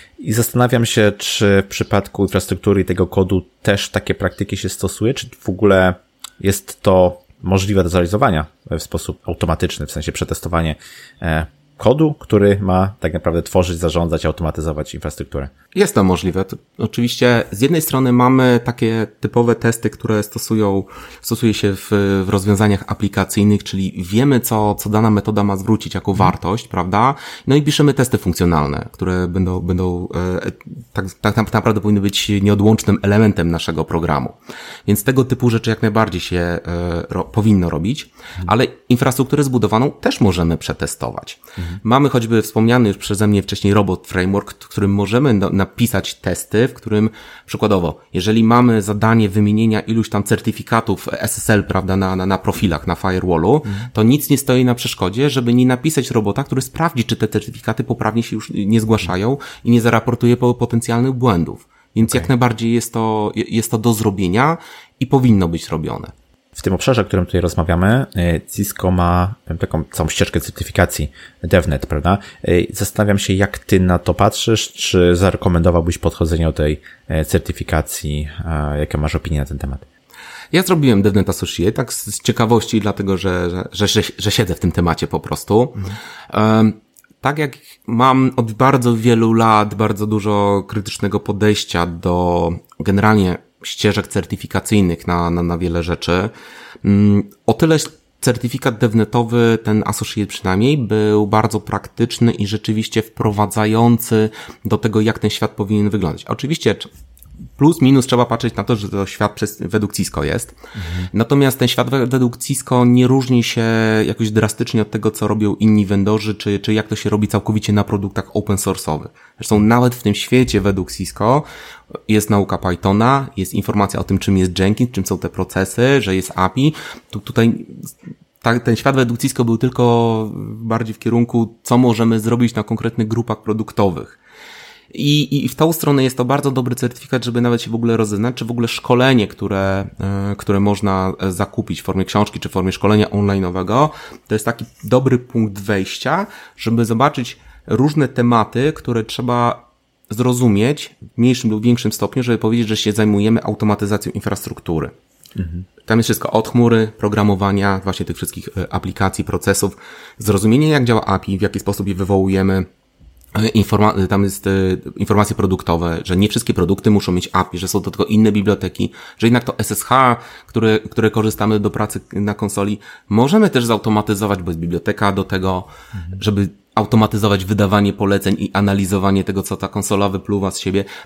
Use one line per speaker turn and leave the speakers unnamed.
I zastanawiam się, czy w przypadku infrastruktury i tego kodu też takie praktyki się stosuje, czy w ogóle jest to możliwe do zrealizowania w sposób automatyczny, w sensie przetestowanie e, kodu, który ma tak naprawdę tworzyć, zarządzać, automatyzować infrastrukturę.
Jest to możliwe. To oczywiście z jednej strony mamy takie typowe testy, które stosują, stosuje się w, w rozwiązaniach aplikacyjnych, czyli wiemy, co, co dana metoda ma zwrócić jako mhm. wartość, prawda? No i piszemy testy funkcjonalne, które będą, będą e, tak, tak, tak naprawdę powinny być nieodłącznym elementem naszego programu. Więc tego typu rzeczy jak najbardziej się e, ro, powinno robić, mhm. ale infrastrukturę zbudowaną też możemy przetestować. Mhm. Mamy choćby wspomniany już przeze mnie wcześniej robot framework, w którym możemy napisać testy, w którym przykładowo, jeżeli mamy zadanie wymienienia iluś tam certyfikatów SSL, prawda, na, na, na profilach, na firewallu, mhm. to nic nie stoi na przeszkodzie, żeby nie napisać robota, który sprawdzi, czy te certyfikaty poprawnie się już nie zgłaszają i nie zaraportuje potencjalnych błędów. Więc okay. jak najbardziej jest to, jest to do zrobienia i powinno być robione
w tym obszarze, o którym tutaj rozmawiamy, e, Cisco ma taką całą ścieżkę certyfikacji DevNet, prawda? E, zastanawiam się, jak ty na to patrzysz, czy zarekomendowałbyś podchodzenie do tej e, certyfikacji, jaką masz opinię na ten temat?
Ja zrobiłem DevNet Associate, tak z ciekawości, dlatego że, że, że, że siedzę w tym temacie po prostu. Mhm. tak jak mam od bardzo wielu lat bardzo dużo krytycznego podejścia do generalnie ścieżek certyfikacyjnych na, na, na wiele rzeczy. Mm, o tyle certyfikat devnetowy, ten Associate przynajmniej, był bardzo praktyczny i rzeczywiście wprowadzający do tego, jak ten świat powinien wyglądać. Oczywiście plus minus trzeba patrzeć na to, że to świat przez, według Cisco jest. Mhm. Natomiast ten świat według Cisco nie różni się jakoś drastycznie od tego, co robią inni vendorzy, czy, czy jak to się robi całkowicie na produktach open source'owych. Zresztą nawet w tym świecie według Cisco jest nauka Pythona, jest informacja o tym, czym jest Jenkins, czym są te procesy, że jest API. Tu, tutaj ten świat według Cisco był tylko bardziej w kierunku, co możemy zrobić na konkretnych grupach produktowych. I, I w tą stronę jest to bardzo dobry certyfikat, żeby nawet się w ogóle rozeznać, czy w ogóle szkolenie, które, e, które można e, zakupić w formie książki, czy w formie szkolenia online'owego, to jest taki dobry punkt wejścia, żeby zobaczyć różne tematy, które trzeba zrozumieć w mniejszym lub większym stopniu, żeby powiedzieć, że się zajmujemy automatyzacją infrastruktury. Mhm. Tam jest wszystko od chmury, programowania, właśnie tych wszystkich e, aplikacji, procesów, zrozumienie jak działa API, w jaki sposób je wywołujemy, Informa tam jest y, informacje produktowe, że nie wszystkie produkty muszą mieć API, że są to tylko inne biblioteki, że jednak to SSH, które, które korzystamy do pracy na konsoli, możemy też zautomatyzować, bo jest biblioteka do tego, mhm. żeby automatyzować wydawanie poleceń i analizowanie tego, co ta konsola wypluwa z siebie